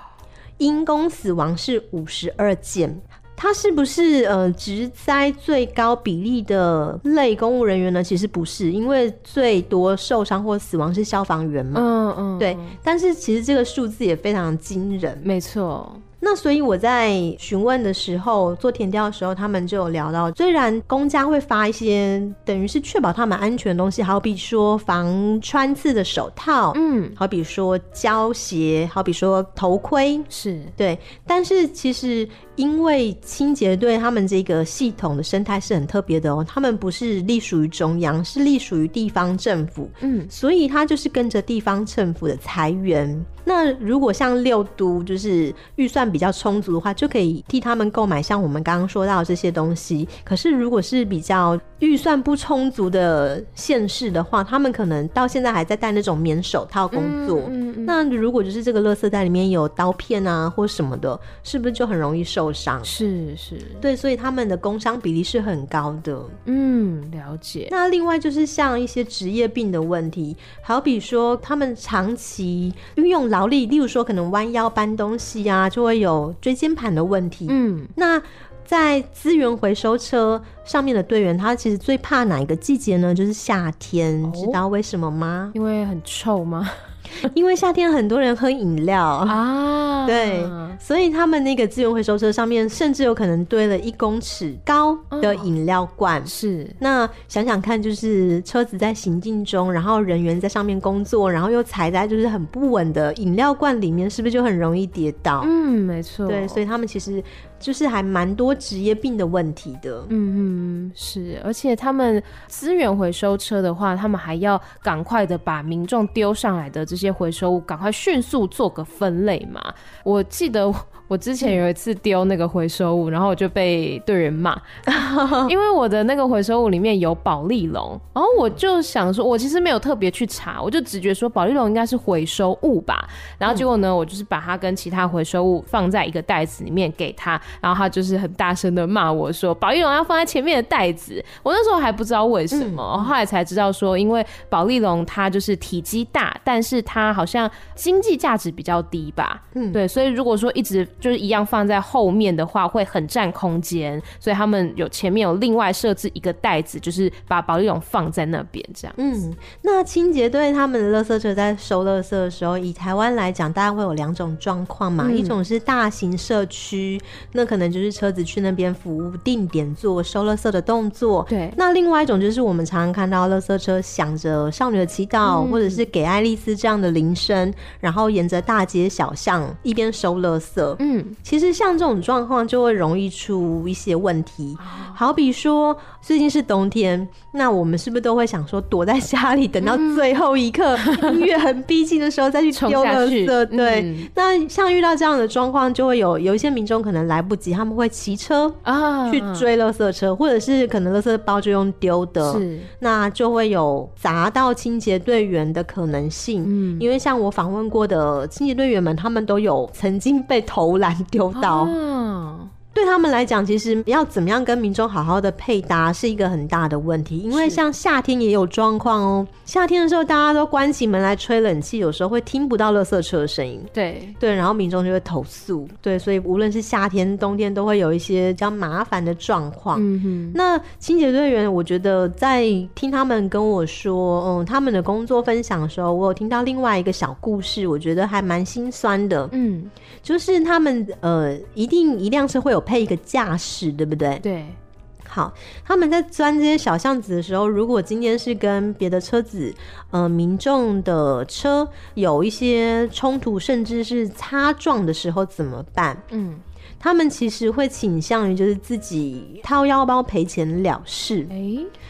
因公死亡是五十二件。它是不是呃职灾最高比例的类公务人员呢？其实不是，因为最多受伤或死亡是消防员嘛。嗯嗯，对嗯，但是其实这个数字也非常惊人。没错，那所以我在询问的时候，做填调的时候，他们就有聊到，虽然公家会发一些等于是确保他们安全的东西，好比说防穿刺的手套，嗯，好比说胶鞋，好比说头盔。是，对，但是其实因为清洁队他们这个系统的生态是很特别的哦，他们不是隶属于中央，是隶属于地方政府，嗯，所以它就是跟着地方政府的裁员。那如果像六都就是预算比较充足的话，就可以替他们购买像我们刚刚说到的这些东西。可是如果是比较预算不充足的县市的话，他们可能到现在还在戴那种棉手套工作。嗯嗯，那如果就是这个垃圾袋里面有刀片啊或什么的，是不是就很容易受伤？是是，对，所以他们的工伤比例是很高的。嗯，了解，那另外就是像一些职业病的问题，好比说他们长期运用劳力，例如说可能弯腰搬东西啊，就会有椎间盘的问题。嗯，那在资源回收车上面的队员，他其实最怕哪一个季节呢？就是夏天，哦知道为什么吗？因为很臭吗？因为夏天很多人喝饮料。啊，对，所以他们那个资源回收车上面，甚至有可能堆了一公尺高的饮料罐。是，那想想看，就是车子在行进中，然后人员在上面工作，然后又踩在就是很不稳的饮料罐里面，是不是就很容易跌倒？嗯，没错，对，所以他们其实就是还蛮多职业病的问题的。嗯嗯是，而且他们资源回收车的话，他们还要赶快的把民众丢上来的这些回收物，赶快迅速做个分类嘛。我记得我我之前有一次丢那个回收物，然后我就被队员 骂，因为我的那个回收物里面有保利龙，然后我就想说，我其实没有特别去查，我就直觉说保利龙应该是回收物吧。嗯然后结果呢，我就是把它跟其他回收物放在一个袋子里面给他，然后他就是很大声的骂我说保利龙要放在前面的袋子。我那时候还不知道为什么，嗯后来才知道说，因为保利龙它就是体积大，但是它好像经济价值比较低吧。嗯对，所以如果说一直就是一样放在后面的话，会很占空间，所以他们有前面有另外设置一个袋子，就是把保丽龙放在那边这样。嗯，那清洁队他们的垃圾车在收垃圾的时候，以台湾来讲，大概会有两种状况嗯嘛，一种是大型社区，那可能就是车子去那边服务定点做收垃圾的动作。对那另外一种就是我们常常看到垃圾车响着少女的祈祷，嗯或者是给爱丽丝这样的铃声，然后沿着大街小巷一边收垃圾。嗯，其实像这种状况就会容易出一些问题，哦好比说最近是冬天，那我们是不是都会想说躲在家里，等到最后一刻、音乐很逼近的时候再去冲丢下垃去圾？对。嗯那像遇到这样的状况，就会有有一些民众可能来不及，他们会骑车啊去追垃圾车，或者是可能垃圾包就用丢的。是那就会有砸到清洁队员的可能性。嗯因为像我访问过的清洁队员们，他们都有曾经被投篮丢到。啊对他们来讲，其实要怎么样跟民众好好的配搭是一个很大的问题，因为是像夏天也有状况哦。夏天的时候，大家都关起门来吹冷气，有时候会听不到垃圾车的声音。对，对，然后民众就会投诉。对，所以无论是夏天、冬天，都会有一些比较麻烦的状况。嗯哼，那清洁队员，我觉得在听他们跟我说，嗯，他们的工作分享的时候，我有听到另外一个小故事，我觉得还蛮心酸的。嗯，就是他们呃，一定一辆车会有配一个驾驶，对不对？对，好，他们在钻这些小巷子的时候，如果今天是跟别的车子，呃，民众的车有一些冲突，甚至是擦撞的时候怎么办？嗯，他们其实会倾向于就是自己掏腰包赔钱了事。哎，